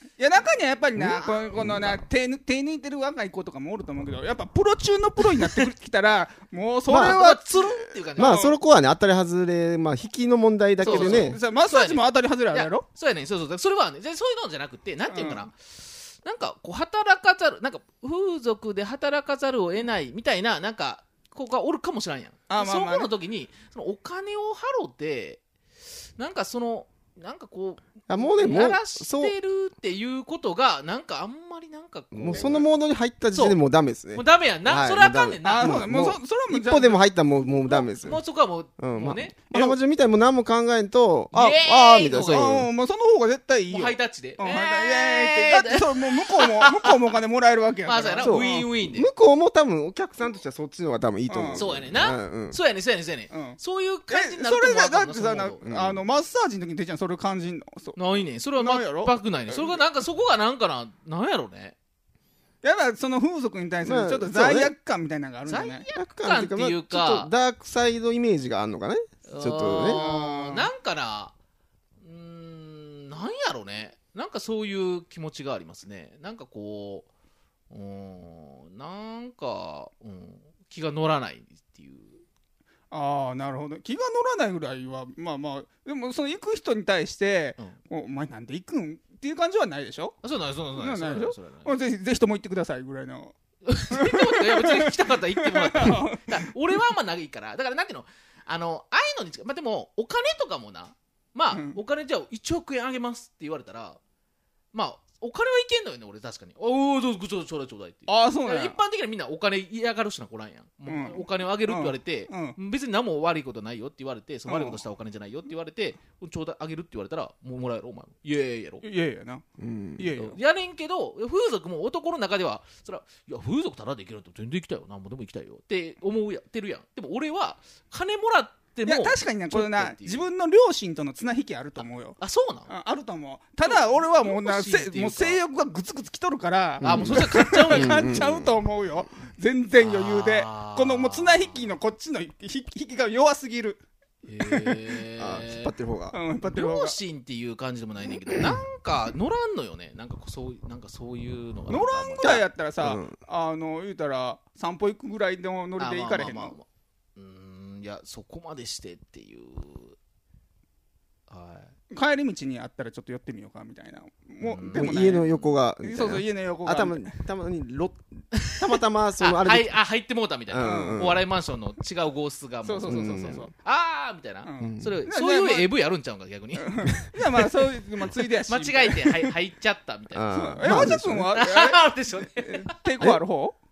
や中にはやっぱりなうわこのこのな手ぬ手抜いてる若い子とかもおると思うけどやっぱプロ中のプロになってきた らもうそれこれははつるんっていう感じ まあ、その子はね、当たり外れ、まあ、引きの問題だけでね。さマッサージも当たり外れあいるややろそうやねんそうそうだからそれはねじゃあそういうのじゃなくてなんていうんかな、うなんかこう働かざるなんか風俗で働かざるを得ないみたいななんか子がおるかもしれんやんあまあまあねそこの時にそのお金を払ってなんかそのなんかこうあもうね、もやうら、しそう、てるっていうことがなんかあんまりなんかこうもうそのモードに入った時点でもうダメですねもう。ダメやんな、はいそれあかんねんあなあそうもうだもうそもそれはもう一歩でもも入ったらもう、もうダメですもうね。そこはもう、うん、もまうね、あ、浜ちゃんみたいにもう何も考えんと、あイエ、あーーイみたいな、の方がそういう。もうその方が絶対いいよもうハイタッチで、うんえイーエーイってだってそうもう向こう も向こうもお金もらえるわけやまかあそうやらなそうウィンウィンで、向こうも多分お客さんとしてはそっちの方が多分いいと思うんう。そうやねんな、うんうんそうやねそうやねそうやね、うんそういう感じにえなそるとれ思わだだなかっったてそのさモなードんあのマッサージの時に出ちゃんそれ感じんのそうないねんそれはなんやろ全くないねんそれがなんかそこがなんかななんやろねやっぱその風俗に対するちょっと罪悪感みたいなのがあるんじゃない、罪悪感っていうかまあちょっとダークサイドイメージがあるのかねちょっとねあーなんかなうーんなんやろねなんかそういう気持ちがありますねなんかこううーんなんか、うん、気が乗らないっていうああなるほど気が乗らないぐらいはまあまあでもその行く人に対してうん「おお前なんで行くん?」っていう感じはないでしょあそうなんそうなんそそうなうなんんでしょそうなんおぜひぜひとも行ってくださいぐらいのいや別に来たかったら行ってもらってもだから俺はあんま長いからだからなんていうのあのああいうのに近いまあでもお金とかもなまあ、うんお金じゃあ1億円あげますって言われたらまあお金はいけんのよね俺確かにおおどうぞちょうだいちょうだいちょうだいってああそうなん一や般的にはみんなお金嫌がる人なんかおらんやん、もううんお金をあげるって言われて、うん別に何も悪いことないよって言われてその悪いことしたらお金じゃないよって言われて、ちょうだいあげるって言われたらもうもらえろお前もいやいやいやろいやいやなうんいやいややれんけど風俗も男の中ではそらいや風俗ただで行けると全然行きたいよなんぼでも行きたいよって思うやってるやんでも俺は金もらっていもや確かになこれちょっとなっていう自分の両親との綱引きあると思うよあそうなん、ああると思うただ俺はもうな両親っていうかせもう性欲がグツグツきとるからあもうそしたら買っちゃうんやうん買っちゃうと思うよ全然余裕であーこのもう綱引きのこっちの引き引きが弱すぎる、 へあーー引っ張ってる方うがん、引っ張ってる方両が親っていう感じでもないねんけどなんか乗らんのよねなんかこうそうなんかそういうのが乗らんぐらいやったらさ、うんあの言うたら散歩行くぐらいのノリで行かれへんあまあのまあまあうーんいやそこまでしてっていうは帰り道にあったらちょっと寄ってみようかみたいなもうんうでももうね家の横がみたいなそうそう家の横があたまたまにロ たまたまそのああれではいあ入ってもうたみたいな、うんうんお笑いマンションの違う号室がもそうそうそうそうそうそうあーみたいな、うんうんそれんそういやまあいう AV やるんちゃうんか逆にいやまあそういう、まあ、ついでやし間違えてはい入っちゃったみたいなあーえまあ和田君はああれーでしょうね抵抗ある方